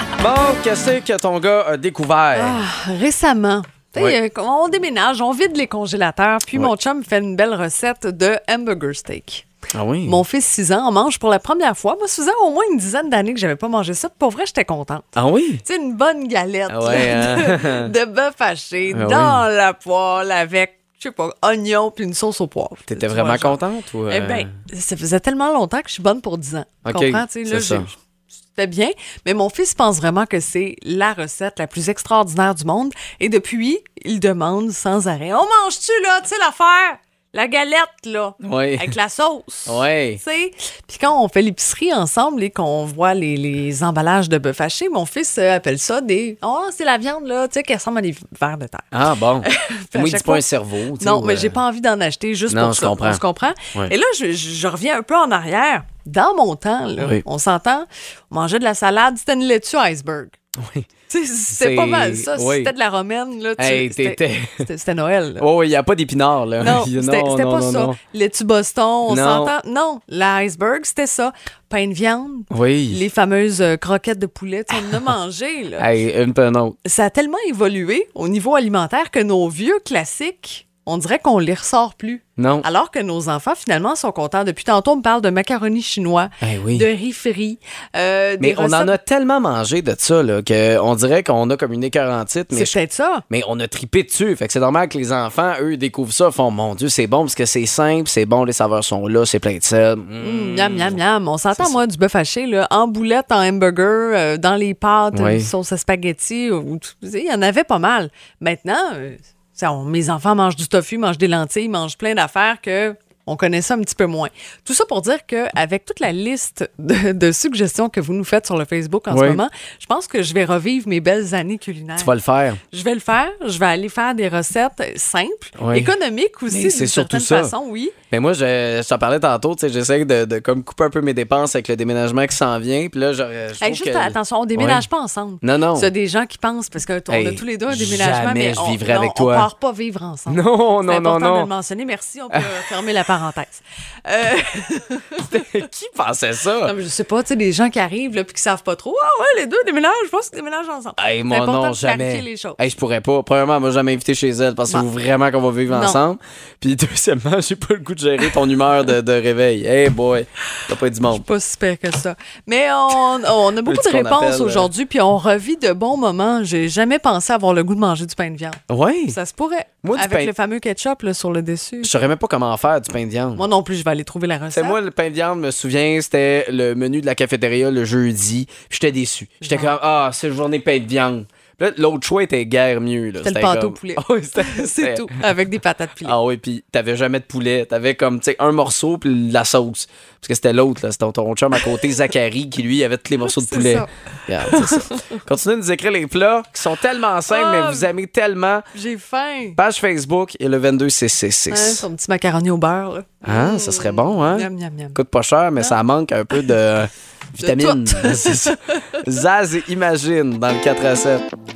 Bon, qu'est-ce que ton gars a découvert? Ah, récemment. Tu sais, Ouais. euh, on déménage, on vide les congélateurs, puis Ouais. mon chum fait une belle recette de hamburger steak. Ah oui? Mon fils, 6 ans, en mange pour la première fois. Moi, 6 ans, au moins une dizaine d'années que j'avais pas mangé ça. Pour vrai, j'étais contente. Ah oui? Tu sais, une bonne galette Ah ouais, là, de- hein? de, bœuf haché Ah dans la poêle avec, je sais pas, oignon puis une sauce au poivre. T'étais Tu vois, vraiment genre. contente? Ou euh, Eh bien, ça faisait tellement longtemps que je suis bonne pour 10 ans. Tu Ok, comprends? Tu sais, là, c'est ça. j'ai- C'était bien, mais mon fils pense vraiment que c'est la recette la plus extraordinaire du monde. Et depuis, il demande sans arrêt On mange-tu, là, tu sais, l'affaire La galette, là, Oui. avec la sauce. Ouais. Tu sais? Puis quand on fait l'épicerie ensemble et qu'on voit les, les emballages de bœuf haché, mon fils euh, appelle ça des Oh, c'est la viande, là, tu sais, qui ressemble à des vers de terre. Ah bon? Moi, il dit chaque pas fois- un cerveau. tu sais, Non, ou, mais euh, j'ai pas envie d'en acheter juste Non, pour je ça. comprends. On se comprend. Ouais. Et là, je, je- je reviens un peu en arrière. Dans mon temps, là, Oui. on s'entend, on mangeait de la salade, c'était une laitue iceberg. Oui. Tu sais, C'est- C'était pas mal ça. oui. C'était de la romaine. Là, tu- Hey, c'était- t'étais- c'était c'était Noël. là. Oh, il n'y a pas d'épinards, là. Non, Il- c'était c'était pas non, ça. non. Laitue Boston, on Non. s'entend. Non, l'iceberg, c'était ça. Pain de viande, Oui. les fameuses euh, croquettes de poulet, tu sais, on en a mangé. Là Hey, une peu une autre. ça a tellement évolué au niveau alimentaire que nos vieux classiques, on dirait qu'on les ressort plus. Non. Alors que nos enfants, finalement, sont contents. Depuis tantôt, on me parle de macaroni chinois, Eh oui. de riz frit, euh, Mais des on en recettes- a tellement mangé de ça, là, qu'on dirait qu'on a comme une écœurantite, mais C'est peut-être ça. Mais on a tripé dessus. Fait que c'est normal que les enfants, eux, découvrent ça, font Mon Dieu, c'est bon parce que c'est simple, c'est bon, les saveurs sont là, c'est plein de sel. Mm. Mm, Miam, miam, miam. On s'entend, C'est moi, du bœuf haché, là, en boulette, en hamburger, euh, dans les pâtes, Oui. une sauce à spaghetti. ou- ou tout- tu sais, Il y en avait pas mal. Maintenant, euh, ça, on- mes enfants mangent du tofu, mangent des lentilles, mangent plein d'affaires que on connaît ça un petit peu moins. Tout ça pour dire que avec toute la liste de, de suggestions que vous nous faites sur le Facebook en Oui. ce moment, je pense que je vais revivre mes belles années culinaires. Tu vas le faire. Je vais le faire. Je vais aller faire des recettes euh, simples, Oui. économiques aussi, Mais d'une c'est surtout certaine ça. façon, oui. Mais moi, je, je t'en parlais tantôt, tu sais, j'essaie de, de comme couper un peu mes dépenses avec le déménagement qui s'en vient. Puis là, je, je trouve Hey, juste que- attention, on déménage Ouais. pas ensemble. Non, non. C'est des gens qui pensent parce que on Hey, a tous les deux un déménagement, jamais mais je on, vivrai non, avec on toi. part pas vivre ensemble. Non, C'est non, non, important de non. le mentionner. Merci, on peut fermer la parenthèse. Euh, qui pensait ça? non, mais je sais pas, tu sais, des gens qui arrivent là, puis qui savent pas trop. Ah ouais, les deux déménagent, je pense qu'ils déménagent ensemble. Hey, C'est mon important non, de jamais. clarifier les choses. Hey, je pourrais pas. Premièrement, moi, jamais invité chez elle parce que Non. vraiment qu'on va vivre Non. ensemble. Puis deuxièmement, j'ai pas le goût de gérer ton humeur de, de réveil. Hey boy, t'as pas eu du monde. Pas si pire que ça. Mais on, on a beaucoup Petit de qu'on réponses appelle, euh, aujourd'hui, puis on revit de bons moments. J'ai jamais pensé avoir le goût de manger du pain de viande. Ouais. Ça se pourrait. Moi, du avec pain- le fameux ketchup là, sur le dessus. Je saurais même pas comment faire du pain de viande. Moi non plus, je vais aller trouver la recette. C'est moi, le pain de viande, me souviens, c'était le menu de la cafétéria le jeudi. Puis J'étais déçu. J'étais comme, ah, c'est une journée de pain de viande. Puis là, l'autre choix était guère mieux. là. C'était le pâteau comme- au poulet. Ah oui, c'était- C'est c'était- tout, avec des patates pilées. Ah oui, puis t'avais jamais de poulet. T'avais comme, tu sais, un morceau puis la sauce. Parce que c'était l'autre, là. C'était ton- ton chum à côté, Zachary, qui lui avait tous les morceaux de C'est poulet. ça. Regarde, c'est ça. Continuez de nous écrire les plats qui sont tellement simples, Ah, mais vous aimez tellement. J'ai faim. Page Facebook et le Hein, 22666. son petit macaroni au beurre. là. Ah, ça serait bon, hein? Miam, miam, miam. coûte pas cher, mais ça manque un peu de vitamines. tout. C'est ça. Zaz et Imagine dans le 4 à 7.